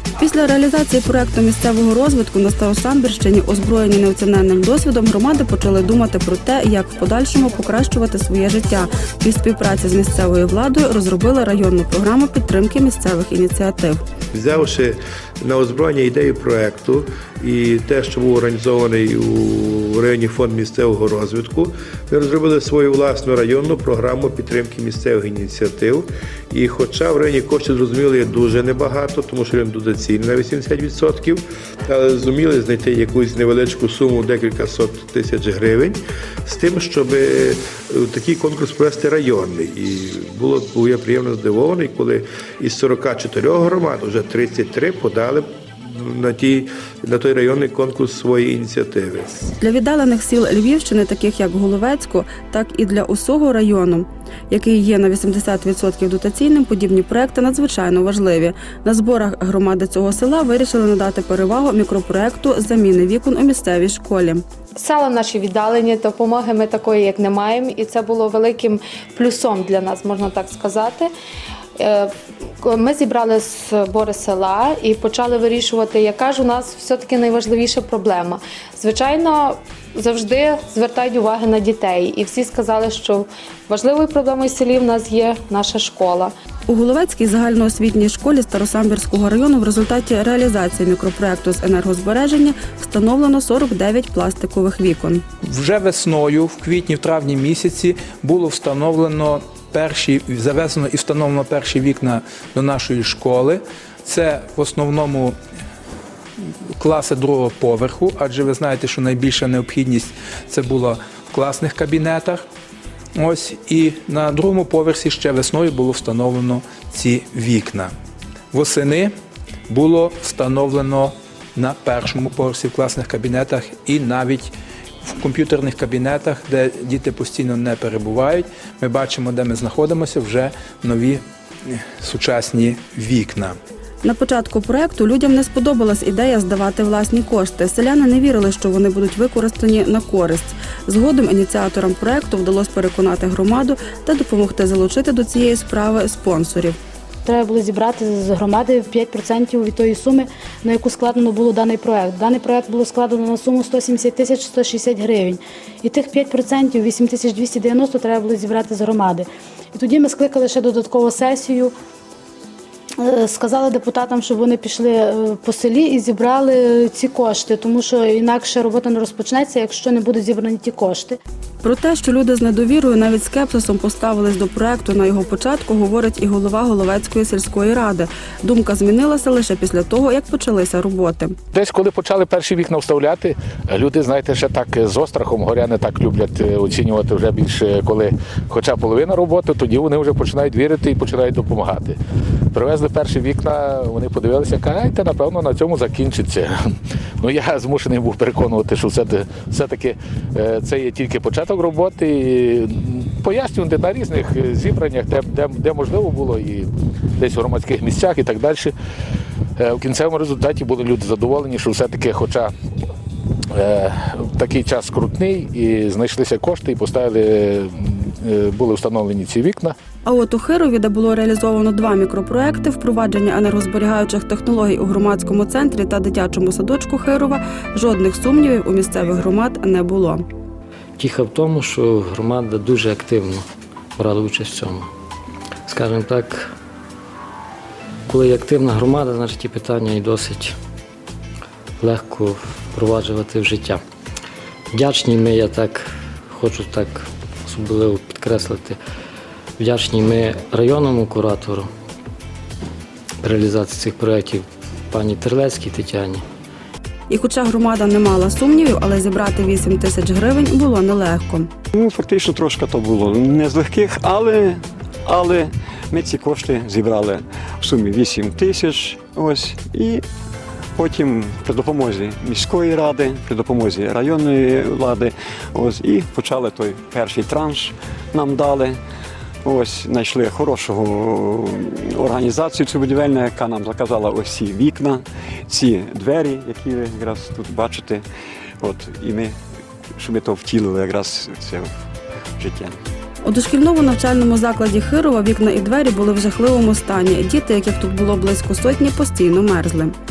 Після реалізації проекту місцевого розвитку на Старосамбірщині, озброєні неоціненним досвідом, громади почали думати про те, як в подальшому покращувати своє життя. І в співпраці з місцевою владою розробили районну програму підтримки місцевих ініціатив. Взявши на озброєння ідею проекту і те, що був організований у районі фонд місцевого розвитку, ми розробили свою власну районну програму підтримки місцевих ініціатив. І хоча в районі коштів зрозуміло є дуже небагато, тому що він дотаційний на 80%, але зуміли знайти якусь невеличку суму декілька сот тисяч гривень з тим, щоб е, такий конкурс провести районний. І було був приємно здивований, коли із 44 громад вже 33 подали на ті на той районний конкурс свої ініціативи. Для віддалених сіл Львівщини, таких як Головецько, так і для усього району, який є на 80% дотаційним, подібні проекти надзвичайно важливі. На зборах громади цього села вирішили надати перевагу мікропроекту заміни вікон у місцевій школі. Села наші віддалені, допомоги ми такої як не маємо, і це було великим плюсом для нас, можна так сказати. Е, Ми зібрали збори села і почали вирішувати, яка ж у нас все-таки найважливіша проблема. Звичайно, завжди звертають увагу на дітей, і всі сказали, що важливою проблемою в селі в нас є наша школа. У Головецькій загальноосвітній школі Старосамбірського району в результаті реалізації мікропроекту з енергозбереження встановлено 49 пластикових вікон. Вже весною, в квітні, в травні місяці, було встановлено перші, завезено і встановлено перші вікна до нашої школи. Це в основному класи другого поверху, адже ви знаєте, що найбільша необхідність це була в класних кабінетах. Ось і на другому поверсі ще весною було встановлено ці вікна. Восени було встановлено на першому поверсі в класних кабінетах і навіть в комп'ютерних кабінетах, де діти постійно не перебувають. Ми бачимо, де ми знаходимося, вже нові е, сучасні вікна. На початку проекту людям не сподобалась ідея здавати власні кошти. Селяни не вірили, що вони будуть використані на користь. Згодом ініціаторам проекту вдалося переконати громаду та допомогти залучити до цієї справи спонсорів. Треба було зібрати з громади 5% від тої суми, на яку складено було даний проект. Даний проект було складено на суму 170 тисяч 160 гривень. І тих 5% 8 тисяч 290 треба було зібрати з громади. І тоді ми скликали ще додаткову сесію. Е, Сказали депутатам, щоб вони пішли е, по селі і зібрали ці кошти, тому що інакше робота не розпочнеться, якщо не будуть зібрані ті кошти. Про те, що люди з недовірою навіть скепсисом поставились до проекту на його початку, говорить і голова Головецької сільської ради. Думка змінилася лише після того, як почалися роботи. Десь, коли почали перші вікна вставляти, люди, знаєте, ще так з острахом горяни так люблять е, оцінювати вже більше, коли хоча половина роботи, тоді вони вже починають вірити і починають допомагати. Привезли перші вікна, вони подивилися, кажуть, напевно, на цьому закінчиться. Ну я змушений був переконувати, що все, все-таки е, це є тільки початок роботи. Пояснювати на різних зібраннях, де, де, де можливо було, і десь в громадських місцях і так далі. Е, В кінцевому результаті були люди задоволені, що все-таки, хоча е, такий час скрутний, і знайшлися кошти, і поставили, були встановлені ці вікна. А от у Хирові, де було реалізовано два мікропроекти впровадження енергозберігаючих технологій у громадському центрі та дитячому садочку Хирова, жодних сумнівів у місцевих громад не було. Тіха в тому, що громада дуже активно брала участь в цьому. Скажімо так, коли є активна громада, значить ті питання і досить легко впроваджувати в життя. Вдячні ми, я так хочу так особливо підкреслити, вдячні ми районному куратору реалізації цих проєктів пані Терлецькій Тетяні. І хоча громада не мала сумнівів, але зібрати 8 тисяч гривень було нелегко. Ну, фактично трошки то було не з легких, але, але ми ці кошти зібрали в сумі 8 тисяч. Ось і потім при допомозі міської ради, при допомозі районної влади, ось і почали той перший транш нам дали. Ось знайшли хорошого організацію цю будівельну, яка нам заказала ось ці вікна, ці двері, які ви якраз тут бачите. От і ми, щоб ми то втілили якраз це в життя. У дошкільному навчальному закладі Хирова вікна і двері були в жахливому стані. Діти, яких тут було близько сотні, постійно мерзли.